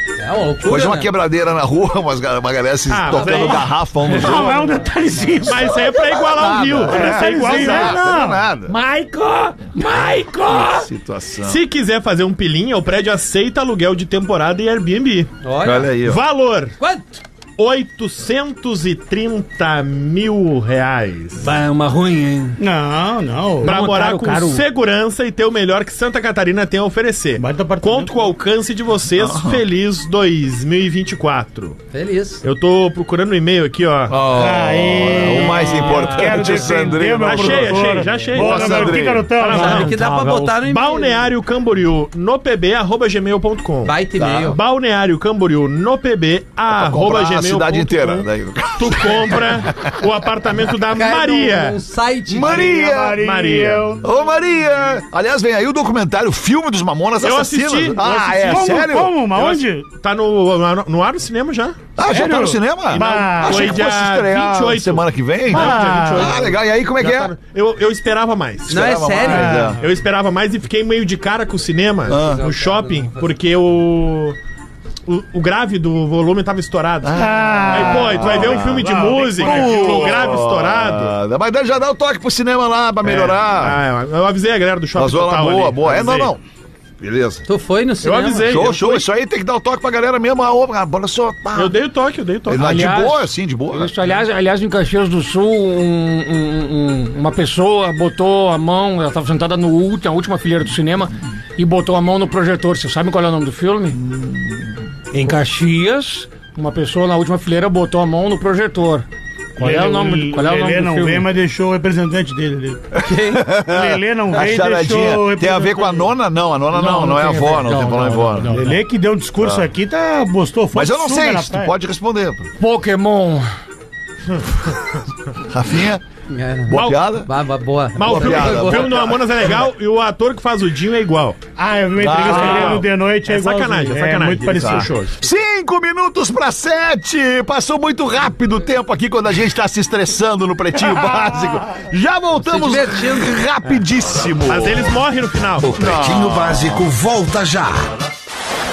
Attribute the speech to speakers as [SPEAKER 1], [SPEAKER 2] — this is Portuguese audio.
[SPEAKER 1] É uma loucura.
[SPEAKER 2] Depois uma
[SPEAKER 1] né?
[SPEAKER 2] quebradeira na rua, umas, ga- uma galera se
[SPEAKER 3] Ah,
[SPEAKER 2] tocando
[SPEAKER 3] mas aí-
[SPEAKER 2] garrafa um nos
[SPEAKER 4] Não, é um
[SPEAKER 2] outros.
[SPEAKER 4] detalhezinho.
[SPEAKER 3] Mas isso aí é pra igualar
[SPEAKER 1] Tá
[SPEAKER 3] o Rio.
[SPEAKER 4] é,
[SPEAKER 3] Pra
[SPEAKER 4] igualzinho,
[SPEAKER 3] igualar.
[SPEAKER 4] né?
[SPEAKER 2] Não,
[SPEAKER 4] Não.
[SPEAKER 2] nada.
[SPEAKER 5] Maico! Maico!
[SPEAKER 2] Situação.
[SPEAKER 3] Se quiser fazer um pilinha, o prédio aceita aluguel de temporada e Airbnb.
[SPEAKER 1] Olha.
[SPEAKER 2] Olha aí, ó.
[SPEAKER 3] Valor,
[SPEAKER 1] Quanto?
[SPEAKER 3] 830 mil reais.
[SPEAKER 5] Vai, uma ruim, hein?
[SPEAKER 4] Não, não.
[SPEAKER 3] Pra
[SPEAKER 5] Não,
[SPEAKER 3] morar
[SPEAKER 5] caro,
[SPEAKER 3] com
[SPEAKER 5] caro.
[SPEAKER 3] segurança e ter o melhor que Santa Catarina tem a oferecer.
[SPEAKER 4] Baita apartamento.
[SPEAKER 3] Conto com o alcance de vocês.
[SPEAKER 2] Ah.
[SPEAKER 3] Feliz 2024.
[SPEAKER 1] Feliz.
[SPEAKER 3] Eu tô procurando o e-mail aqui, ó.
[SPEAKER 4] Aí.
[SPEAKER 2] O mais
[SPEAKER 4] Quero
[SPEAKER 2] importante,
[SPEAKER 4] defender
[SPEAKER 2] Sandrinho.
[SPEAKER 4] meu
[SPEAKER 3] Achei,
[SPEAKER 4] produtor.
[SPEAKER 3] achei, já achei.
[SPEAKER 4] Boa,
[SPEAKER 2] Boa,
[SPEAKER 4] meu
[SPEAKER 2] Sandrinho.
[SPEAKER 4] que garotão.
[SPEAKER 1] Sabe que dá pra botar
[SPEAKER 2] um
[SPEAKER 1] no e-mail.
[SPEAKER 3] Balneário Camboriú no pb arroba gmail.com.
[SPEAKER 1] Baita
[SPEAKER 2] Tá.
[SPEAKER 1] e-mail.
[SPEAKER 3] Balneário Camboriú no pb arroba
[SPEAKER 2] Comprar a
[SPEAKER 3] gmail.com.
[SPEAKER 2] cidade inteira. né? Daí.
[SPEAKER 3] Tu compra o apartamento da
[SPEAKER 1] Cai num-
[SPEAKER 3] Maria.
[SPEAKER 1] num um site.
[SPEAKER 2] Maria!
[SPEAKER 3] Maria.
[SPEAKER 2] Ô, Maria! Aliás, vem aí o documentário Filme dos Mamonas
[SPEAKER 3] Eu
[SPEAKER 2] Assassinas.
[SPEAKER 3] assisti, eu
[SPEAKER 2] ah, é?
[SPEAKER 4] Como,
[SPEAKER 2] Sério?
[SPEAKER 4] como? Mas onde?
[SPEAKER 3] Tá no, no, no ar no cinema já?
[SPEAKER 2] Ah, já tá no
[SPEAKER 4] Sério?
[SPEAKER 2] cinema?
[SPEAKER 4] Bah,
[SPEAKER 2] Achei
[SPEAKER 3] foi
[SPEAKER 2] que fosse
[SPEAKER 3] dia
[SPEAKER 2] estrear
[SPEAKER 3] 28.
[SPEAKER 2] semana que vem.
[SPEAKER 4] Ah,
[SPEAKER 2] ah, legal. E aí, como é que
[SPEAKER 3] Já
[SPEAKER 2] é?
[SPEAKER 3] tá no- eu, eu esperava mais.
[SPEAKER 1] Não, é
[SPEAKER 2] Esperava
[SPEAKER 1] sério?
[SPEAKER 2] mais, é.
[SPEAKER 3] Eu esperava mais e fiquei meio de cara com o cinema,
[SPEAKER 2] Ah.
[SPEAKER 3] no shopping, porque o, o. o grave do volume tava estourado.
[SPEAKER 2] Ah.
[SPEAKER 3] Aí, pô, aí tu vai ver um filme de
[SPEAKER 4] não,
[SPEAKER 3] música com o grave estourado.
[SPEAKER 2] Ah, mas daí já dá o toque pro cinema lá pra melhorar.
[SPEAKER 3] É. Ah, eu- eu avisei a galera do shopping.
[SPEAKER 2] Mas olha lá,
[SPEAKER 3] total
[SPEAKER 2] boa,
[SPEAKER 3] ali.
[SPEAKER 2] boa. É, não,
[SPEAKER 3] Avisei.
[SPEAKER 2] não. Beleza.
[SPEAKER 1] Tu foi no cinema.
[SPEAKER 3] avisei.
[SPEAKER 2] Show,
[SPEAKER 3] eu
[SPEAKER 2] show. Isso aí tem que dar o toque pra galera mesmo. Ah, ô, ah, olha só. Ah,
[SPEAKER 3] Eu dei o toque, eu dei o toque. é
[SPEAKER 2] Ele lá de
[SPEAKER 5] Aliás-
[SPEAKER 2] boa, assim, de boa.
[SPEAKER 5] Isso, aliás, aliás, em Caxias do Sul, um- um- um- uma pessoa botou a mão, ela estava sentada no último, na última fileira do cinema, e botou a mão no projetor. Você sabe qual é o nome do filme? Em Caxias, uma pessoa na última fileira botou a mão no projetor. Qual é o nome, qual é o nome
[SPEAKER 4] Lelê
[SPEAKER 5] do
[SPEAKER 4] não
[SPEAKER 5] filme?
[SPEAKER 4] veio, mas deixou o representante dele. ali. Lelê não
[SPEAKER 2] A
[SPEAKER 4] veio,
[SPEAKER 2] charadinha
[SPEAKER 4] Tá deixou o
[SPEAKER 2] tem a ver com a
[SPEAKER 4] representante.
[SPEAKER 2] nona? Não, a nona não, não, é a
[SPEAKER 5] tem
[SPEAKER 2] avó,
[SPEAKER 5] ver.
[SPEAKER 2] não, tem problema em
[SPEAKER 5] não,
[SPEAKER 2] vó.
[SPEAKER 5] não, não.
[SPEAKER 4] Lelê que deu um discurso aqui, tá, postou foto
[SPEAKER 2] Ah. Mas eu não
[SPEAKER 4] sua
[SPEAKER 2] sei,
[SPEAKER 4] na
[SPEAKER 2] se tu
[SPEAKER 4] praia.
[SPEAKER 2] pode responder.
[SPEAKER 5] Pokémon.
[SPEAKER 2] Rafinha,
[SPEAKER 1] É.
[SPEAKER 2] boa
[SPEAKER 3] Mal-
[SPEAKER 2] piada.
[SPEAKER 1] Bah, bah, boa.
[SPEAKER 3] Mas o
[SPEAKER 2] Boa
[SPEAKER 3] filme,
[SPEAKER 2] piada,
[SPEAKER 3] o
[SPEAKER 2] boa
[SPEAKER 3] filme do Mamonas é legal e o ator que faz o Dinho é igual.
[SPEAKER 4] Ah, eu vi uma entrevista
[SPEAKER 2] Ah,
[SPEAKER 4] dele no de noite.
[SPEAKER 3] É
[SPEAKER 4] igualzinho.
[SPEAKER 3] sacanagem, é sacanagem.
[SPEAKER 4] É muito parecido.
[SPEAKER 3] Show.
[SPEAKER 2] Cinco minutos pra sete. Passou muito rápido o tempo aqui quando a gente tá se estressando no Pretinho Básico. Já voltamos
[SPEAKER 1] Se divertindo.
[SPEAKER 2] rapidíssimo.
[SPEAKER 3] Mas eles morrem no final.
[SPEAKER 6] O Pretinho Básico volta já.